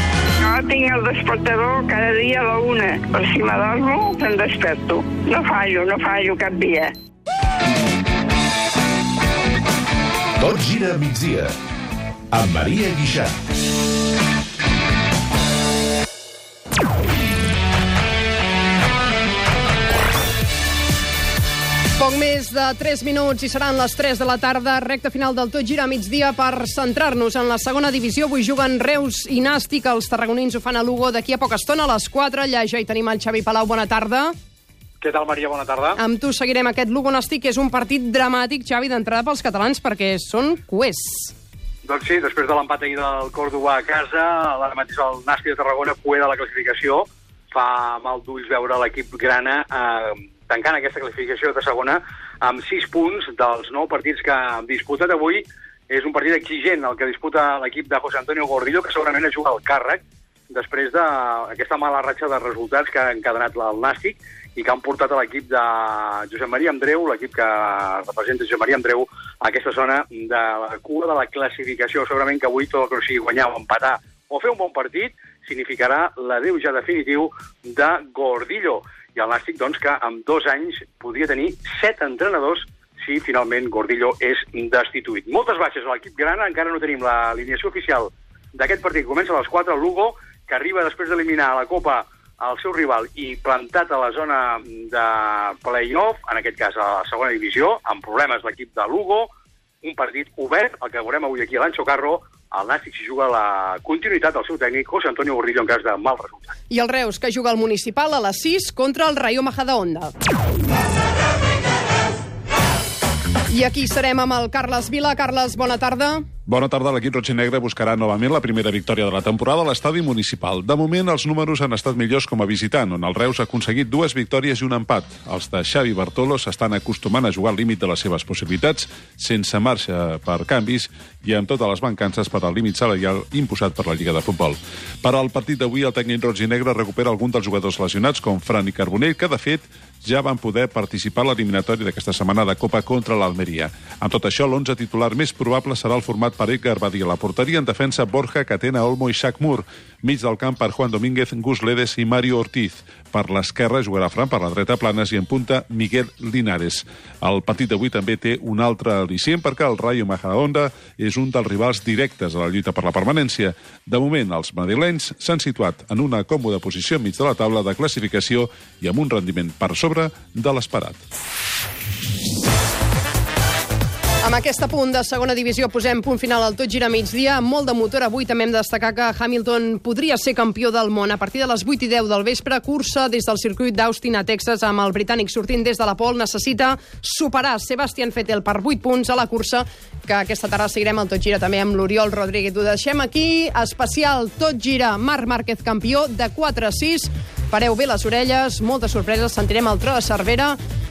Tinc el despertador cada dia a la una. Per si m'adormo, te'n desperto. No fallo, no fallo cap dia. Tot gira a migdia, amb Maria Guixà. Més de 3 minuts i seran les 3 de la tarda, recta final del tot gira a migdia per centrar-nos en la segona divisió. Avui juguen Reus i Nàstic, els tarragonins ho fan a Lugo d'aquí a poca estona, a les 4. Allà ja hi tenim el Xavi Palau, bona tarda. Què tal, Maria? Bona tarda. Amb tu seguirem aquest Lugo Nàstic, que és un partit dramàtic, Xavi, d'entrada pels catalans, perquè són cuers. Doncs sí, després de l'empat ahir del Córdoba a casa, ara mateix el Nàstic de Tarragona pueda la classificació. Fa mal d'ulls veure l'equip grana eh, tancant aquesta classificació de segona amb 6 punts dels 9 partits que han disputat avui. És un partit exigent el que disputa l'equip de José Antonio Gordillo, que segurament juga al càrrec després d'aquesta mala ratxa de resultats que ha encadenat el Nàstic i que han portat a l'equip de Josep Maria Andreu, l'equip que representa Josep Maria Andreu, a aquesta zona de la cua de la classificació. Segurament que avui tot el que sigui guanyar o empatar o fer un bon partit significarà l'adeu ja definitiu de Gordillo. I el Nàstic, doncs, que en dos anys podria tenir set entrenadors si finalment Gordillo és destituït. Moltes baixes a l'equip grana, encara no tenim l'alineació oficial d'aquest partit. Comença a les 4 el Lugo, que arriba després d'eliminar a la Copa el seu rival i plantat a la zona de play-off, en aquest cas a la segona divisió, amb problemes l'equip de Lugo, un partit obert, el que veurem avui aquí a l'Ancho Carro, el Nàstic s'hi juga la continuïtat del seu tècnic, José Antonio Gordillo, en cas de mal resultat. I el Reus, que juga al Municipal a les 6 contra el Rayo Majadahonda. I aquí serem amb el Carles Vila. Carles, bona tarda. Bona tarda. L'equip roig i negre buscarà novament la primera victòria de la temporada a l'estadi municipal. De moment, els números han estat millors com a visitant, on el Reus ha aconseguit dues victòries i un empat. Els de Xavi Bartolo s'estan acostumant a jugar al límit de les seves possibilitats, sense marxa per canvis i amb totes les mancances per al límit salarial imposat per la Lliga de Futbol. Per al partit d'avui, el tècnic roig i negre recupera algun dels jugadors lesionats, com Fran i Carbonell, que, de fet, ja van poder participar a l'eliminatori d'aquesta setmana de Copa contra l'Almeria. Amb tot això, l'11 titular més probable serà el format per Edgar Badia. La porteria en defensa Borja, Catena, Olmo i Shaq Moore. Mig del camp per Juan Domínguez, Gus Ledes i Mario Ortiz. Per l'esquerra jugarà Fran, per la dreta Planes i en punta Miguel Linares. El partit d'avui també té un altre al·licient perquè el Rayo Majadahonda és un dels rivals directes a la lluita per la permanència. De moment, els madrilenys s'han situat en una còmoda posició enmig de la taula de classificació i amb un rendiment per sobre de l'esperat. Amb aquest punt de segona divisió posem punt final al tot gira migdia. Amb molt de motor avui també hem de destacar que Hamilton podria ser campió del món a partir de les 8 i 10 del vespre. Cursa des del circuit d'Austin a Texas amb el britànic sortint des de la pol. Necessita superar Sebastián Vettel per 8 punts a la cursa que aquesta tarda seguirem el Tot Gira també amb l'Oriol Rodríguez. Ho deixem aquí. Especial Tot Gira Marc Márquez campió de 4 a 6. Pareu bé les orelles, moltes sorpreses. Sentirem el tro de Cervera.